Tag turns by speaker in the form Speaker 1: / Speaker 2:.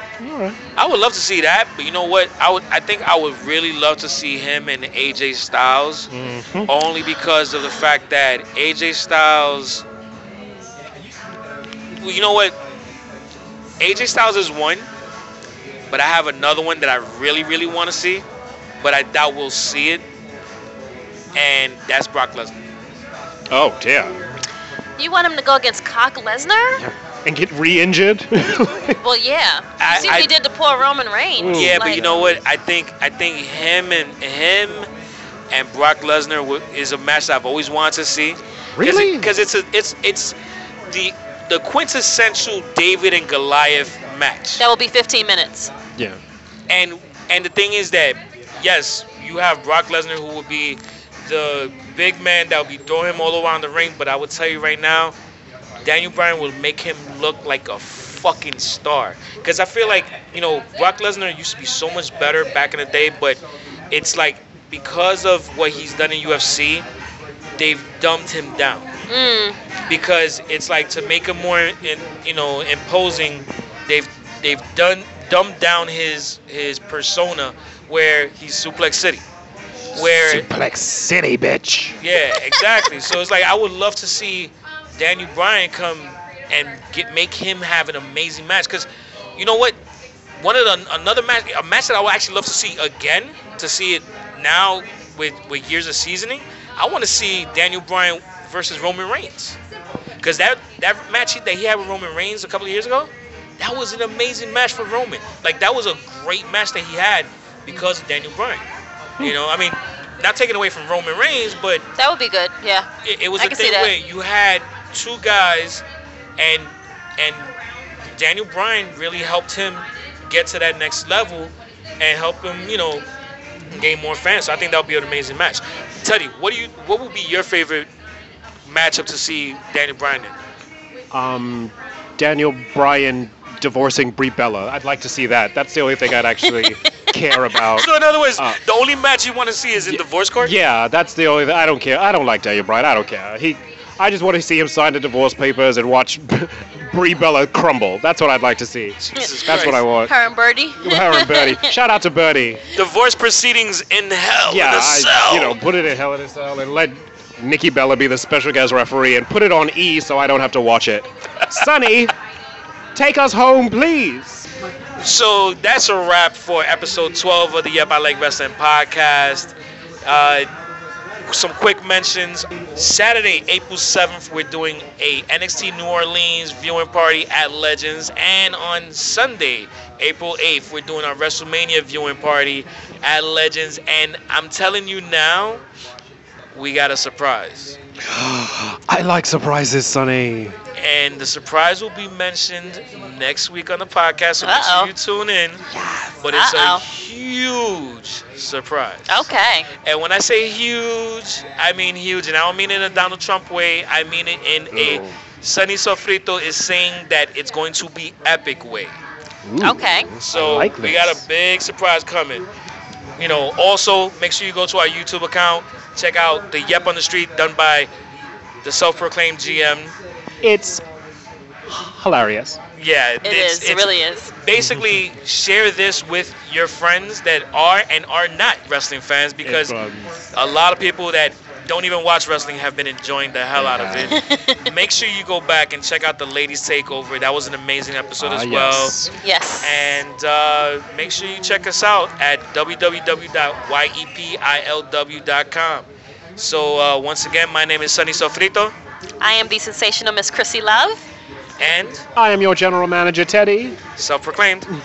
Speaker 1: all right.
Speaker 2: I would love to see that, but you know what? I would. I think I would really love to see him and AJ Styles,
Speaker 1: Mhm.
Speaker 2: only because of the fact that AJ Styles. Well, you know what? AJ Styles is one, but I have another one that I really, really want to see, but I doubt we'll see it, and that's Brock Lesnar.
Speaker 1: Oh dear.
Speaker 3: You want him to go against Cock Lesnar?
Speaker 1: And get re-injured?
Speaker 3: Well, yeah. You
Speaker 2: I-
Speaker 3: see what
Speaker 2: I-
Speaker 3: he did to poor Roman Reigns.
Speaker 1: Mm.
Speaker 2: Yeah, but you
Speaker 3: Like,
Speaker 2: know what? I think I think him and him and Brock Lesnar w- is a match that I've always wanted to see.
Speaker 1: Really?
Speaker 2: Because it's a, it's it's the the quintessential David and Goliath match.
Speaker 3: That will be 15 minutes.
Speaker 1: yeah.
Speaker 2: And and the thing is that yes, you have Brock Lesnar who would be the big man that would be throwing him all around the ring. But I would tell you right now, Daniel Bryan will make him look like a fucking star. Because I feel like you know Brock Lesnar used to be so much better back in the day, but it's like because of what he's done in UFC, they've dumbed him down
Speaker 3: Mm.
Speaker 2: because it's like to make him more in, you know imposing they've they've done dumbed down his his persona where he's suplex city where
Speaker 1: Suplex City, bitch.
Speaker 2: yeah exactly so it's like i would love to see daniel bryan come and get make him have an amazing match because you know what one of the another match a match that i would actually love to see again to see it now with with years of seasoning i want to see daniel bryan versus roman reigns because that that match he- that he had with Roman Reigns a couple of years ago, that was an amazing match for Roman. Like that was a great match that he had because of Daniel Bryan. You know, I mean, not taking away from Roman Reigns, but
Speaker 3: That would be good. Yeah.
Speaker 2: it, it was
Speaker 3: I
Speaker 2: a
Speaker 3: can see
Speaker 2: thing
Speaker 3: that.
Speaker 2: where you had two guys, and and Daniel Bryan really helped him get to that next level and help him, you know, gain more fans. So I think that would be an amazing match. Teddy, what do you what would be your favorite matchup to see Daniel Bryan in?
Speaker 1: Um, Daniel Bryan divorcing Brie Bella. I'd like to see that. That's the only thing I'd actually care about.
Speaker 2: So in other words,
Speaker 1: Uh,
Speaker 2: the only match you want to see is in
Speaker 1: Ye-
Speaker 2: divorce court.
Speaker 1: Yeah, that's the only. Thing. I don't care. I don't like Daniel Bryan. I don't care. He, I just want to see him sign the divorce papers and watch Brie Bella crumble. That's what I'd like to see.
Speaker 2: Jesus
Speaker 1: That's what I
Speaker 2: Christ.
Speaker 1: want.
Speaker 3: Her and Birdie.
Speaker 1: Her and Bernie. Shout out to Bernie.
Speaker 2: Divorce proceedings in hell
Speaker 1: Yeah,
Speaker 2: in a
Speaker 1: I,
Speaker 2: cell.
Speaker 1: you know, put it in Hell in a Cell and let Nikki Bella be the special guest referee and put it on E so I don't have to watch it. Sonny, take us home, please.
Speaker 2: So that's a wrap for episode 12 of the Yep I Like Wrestling podcast. Uh, some quick mentions. Saturday, April 7th, we're doing a NXT New Orleans viewing party at Legends. And on Sunday, April 8th, we're doing our WrestleMania viewing party at Legends. And I'm telling you now, we got a surprise.
Speaker 1: I like surprises, Sonny.
Speaker 2: And the surprise will be mentioned next week on the podcast, so
Speaker 3: Uh-oh.
Speaker 2: make sure you tune in. But it's
Speaker 3: Uh-oh.
Speaker 2: a huge surprise.
Speaker 3: Okay.
Speaker 2: And when I say huge, I mean huge. And I don't mean it in a Donald Trump way, I mean it in
Speaker 1: Ooh.
Speaker 2: a Sunny Sofrito is saying that it's going to be epic way.
Speaker 3: Okay.
Speaker 2: So
Speaker 1: I like
Speaker 2: we got
Speaker 1: this.
Speaker 2: a big surprise coming. You know, also make sure you go to our YouTube account, check out the Yep on the Street done by the self proclaimed GM.
Speaker 1: It's hilarious.
Speaker 2: Yeah,
Speaker 3: It is. It really is.
Speaker 2: basically share this with your friends that are and are not wrestling fans because a lot of people that don't even watch wrestling have been enjoying the hell out of it. Make sure you go back and check out the ladies takeover. That was an amazing episode as well.
Speaker 3: Yes.
Speaker 2: And uh, make sure you check us out at e www.yepilw.com. So uh, once again, my name is Sunny Sofrito,
Speaker 3: I am the sensational Miss Chrissy Love.
Speaker 2: and
Speaker 1: I am your general manager, Teddy.
Speaker 2: self-proclaimed.